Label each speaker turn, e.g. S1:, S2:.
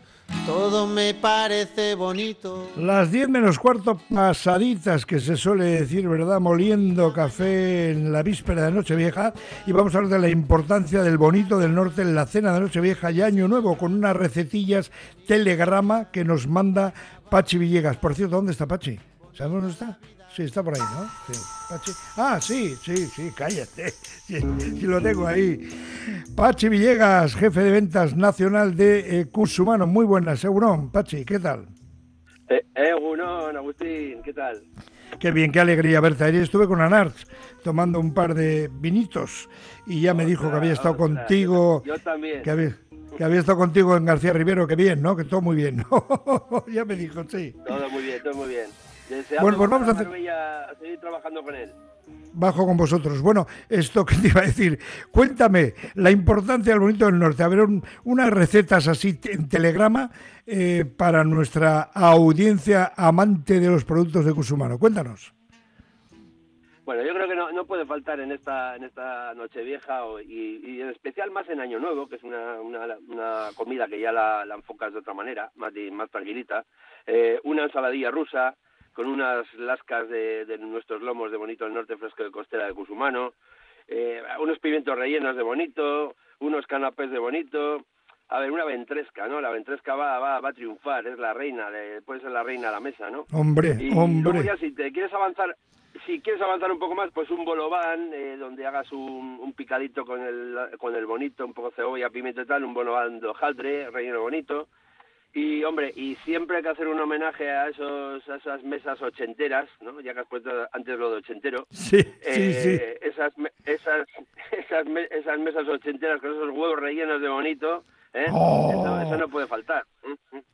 S1: Todo me parece bonito.
S2: Las 10 menos cuarto pasaditas que se suele decir, ¿verdad? Moliendo café en la víspera de Nochevieja y vamos a hablar de la importancia del bonito del norte en la cena de Nochevieja y Año Nuevo con unas recetillas telegrama que nos manda Pachi Villegas. Por cierto, ¿dónde está Pachi? ¿Sabes dónde está? Sí, está por ahí, ¿no? Sí. Pachi. Ah, sí, sí, sí, cállate. Sí, sí, lo tengo ahí. Pachi Villegas, jefe de ventas nacional de eh, Curso Humano. Muy buenas, Segurón. Pachi, ¿qué tal?
S3: Eh, eh Agustín, ¿qué tal?
S2: Qué bien, qué alegría verte. Ayer estuve con Anarch tomando un par de vinitos y ya me dijo que había estado contigo.
S3: Yo, también.
S2: Que había, que había estado contigo en García Rivero, que bien, ¿no? Que todo muy bien. ya me dijo, sí.
S3: Todo muy bien, todo muy bien
S2: bueno, pues vamos a, hacer...
S3: seguir trabajando con él.
S2: Bajo con vosotros. Bueno, esto que te iba a decir, cuéntame la importancia del bonito del norte. A ver, unas recetas así en telegrama eh, para nuestra audiencia amante de los productos de Cusumano. Cuéntanos.
S3: Bueno, yo creo que no, puede faltar en esta en esta Nochevieja y, y en especial más en Año Nuevo, que es una, una, comida que ya la, enfocas de otra manera, más, más tranquilita. Eh, una ensaladilla rusa, con unas lascas de, nuestros lomos de bonito del norte fresco de costera de Cusumano, eh, unos pimientos rellenos de bonito, unos canapés de bonito, a ver, una ventresca, ¿no? La ventresca va, va, va a triunfar, es la reina, de, puede ser la reina de la mesa, ¿no?
S2: Hombre, hombre.
S3: ya si te quieres avanzar, si quieres avanzar un poco más, pues un bolobán, eh, donde hagas un, un, picadito con el, con el bonito, un poco cebolla, pimiento y tal, un bolobán de hojaldre, relleno bonito, y hombre, y siempre hay que hacer un homenaje a esos a esas mesas ochenteras, ¿no? Ya que has puesto antes lo de ochentero.
S2: Sí, sí, sí.
S3: Eh, esas, esas, esas, esas mesas ochenteras con esos huevos rellenos de bonito, ¿eh?
S2: Oh.
S3: eso, no puede faltar.